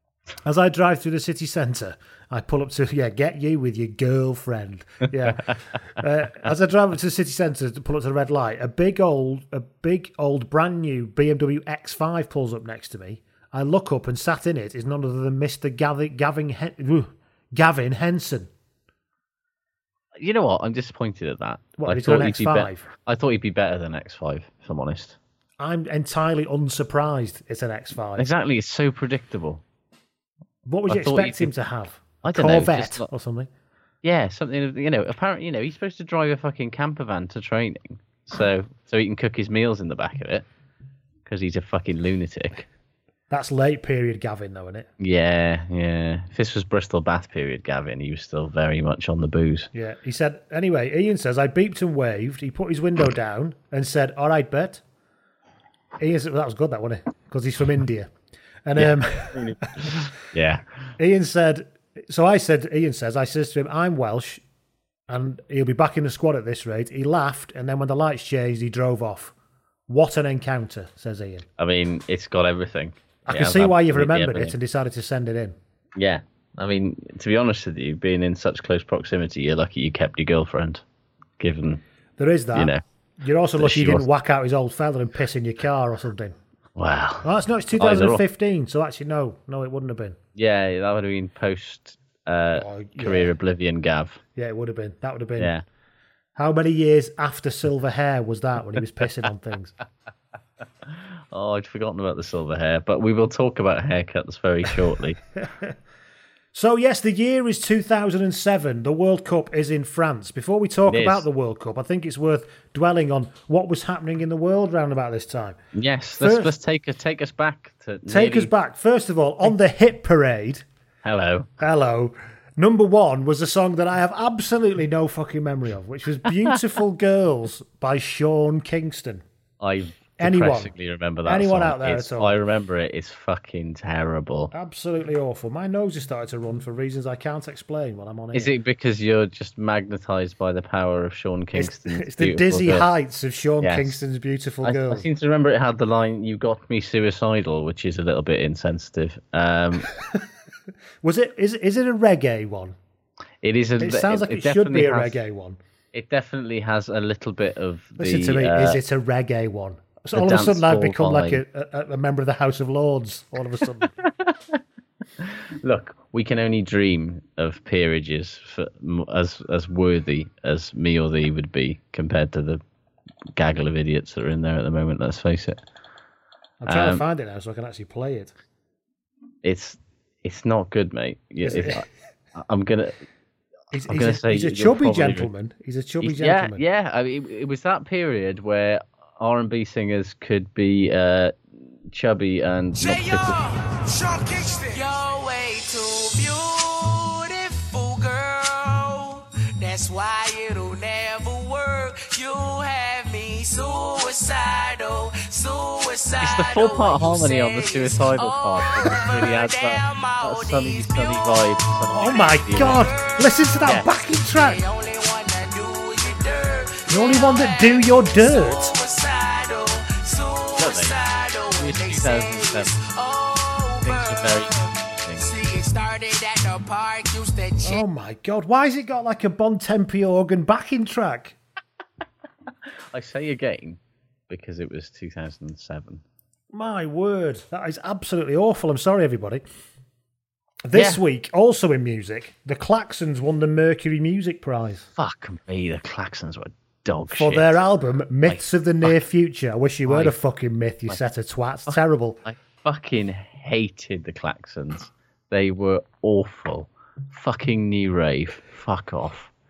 As I drive through the city centre, I pull up to yeah, get you with your girlfriend. Yeah. uh, as I drive up to the city centre to pull up to the red light, a big old, a big old, brand new BMW X5 pulls up next to me. I look up and sat in it is none other than Mister Gavin Gavin, Hen- Gavin Henson. You know what? I'm disappointed at that. What, I he's got an he'd be X5? I thought he'd be better than X5. If I'm honest. I'm entirely unsurprised it's an X5. Exactly. It's so predictable. What would I you thought expect you him could- to have? I don't know, Corvette just like- or something. Yeah, something of- you know. Apparently, you know, he's supposed to drive a fucking camper van to training, so so he can cook his meals in the back of it, because he's a fucking lunatic. That's late period Gavin, though, isn't it? Yeah, yeah. If this was Bristol Bath period, Gavin, he was still very much on the booze. Yeah. He said, anyway, Ian says, I beeped and waved. He put his window down and said, All right, bet. Ian said, well, that was good, that wasn't it? Because he's from India. And um, Yeah. Ian said, so I said, Ian says, I says to him, I'm Welsh and he'll be back in the squad at this rate. He laughed and then when the lights changed, he drove off. What an encounter, says Ian. I mean, it's got everything. I It can has see why you've absolutely remembered it everything. and decided to send it in. Yeah. I mean, to be honest with you, being in such close proximity, you're lucky you kept your girlfriend, given, There is that. you know, You're also lucky she you didn't was- whack out his old fella and piss in your car or something. wow. Well, that's not, it's Oh, he's all- 2015, so actually, no, no, it wouldn't have been. Yeah, that would have been post uh, Oh, yeah. career oblivion, Gav. Yeah, it would have been. That would have been. Yeah. How many years after Silver Hair was that when he was pissing on things? Oh, I'd forgotten about the silver hair, but we will talk about haircuts very shortly. So, yes, the year is 2007. The World Cup is in France. Before we talk It is. about the World Cup, I think it's worth dwelling on what was happening in the world round about this time. yes, let's, First- let's take us take us back to Take us nearly- back. First of all, on the hit parade, Hello, hello, number one was a song that I have absolutely no fucking memory of, which was Beautiful Girls by Sean Kingston. I Anyone. depressingly remember that. Anyone song. out there It's- at all? I remember it. It's fucking terrible. Absolutely awful. My nose has started to run for reasons I can't explain while I'm on Is it because you're just magnetized by the power of Sean It's, Kingston? it's the dizzy heights of Sean Yes. Kingston's beautiful I, I girls. seem to remember it had the line "You got me suicidal," which is a little bit insensitive. Um, Was it? Is is it a reggae one? it is. A, It sounds like it, should definitely be a has- reggae one. It definitely has a little bit of Listen the, to me. uh, is it a reggae one? So the all of a sudden, I've dancehall become like a, a, a member of the House of Lords. All of a sudden, Look, we can only dream of peerages for, m- as as worthy as me or thee would be compared to the gaggle of idiots that are in there at the moment. Let's face it, I'm trying to Um, find it now so I can actually play it. it's it's not good, mate. Yeah, Is it- if I, I'm gonna. He's, I'm he's gonna a, say he's a you're chubby probably- gentleman. He's a chubby yeah, gentleman. yeah. I mean, it, it was that period where R and B singers could be uh, chubby and not Say yo, fit- Sean Kingston. You're way too beautiful, girl. That's why it'll never work. You have me suicidal, suicidal. It's the four part You harmony on say the it's suicidal part. that over, really adds that, damn all that sunny, these sunny vibe. Oh my God! Listen to that Yeah. backing track. The only one that do you dirt. The only one that do your dirt. Suicidal, suicidal. It When was they 2007. say Things are it's very over. interesting. See, it started at the park, used to chill. Oh my God! Why has it got like a Bon Tempi organ backing track? I say again because it was 2007. My word, that is absolutely awful. I'm sorry, everybody. This Yeah. week, also in music, the Claxons won the Mercury Music Prize Fuck me, the Claxons were dog for shit. their album Myths of the Near Future. I wish you weren't I- a fucking myth, you set of twats. Terrible. I fucking hated the Claxons. They were awful. Fucking new rave. Fuck off.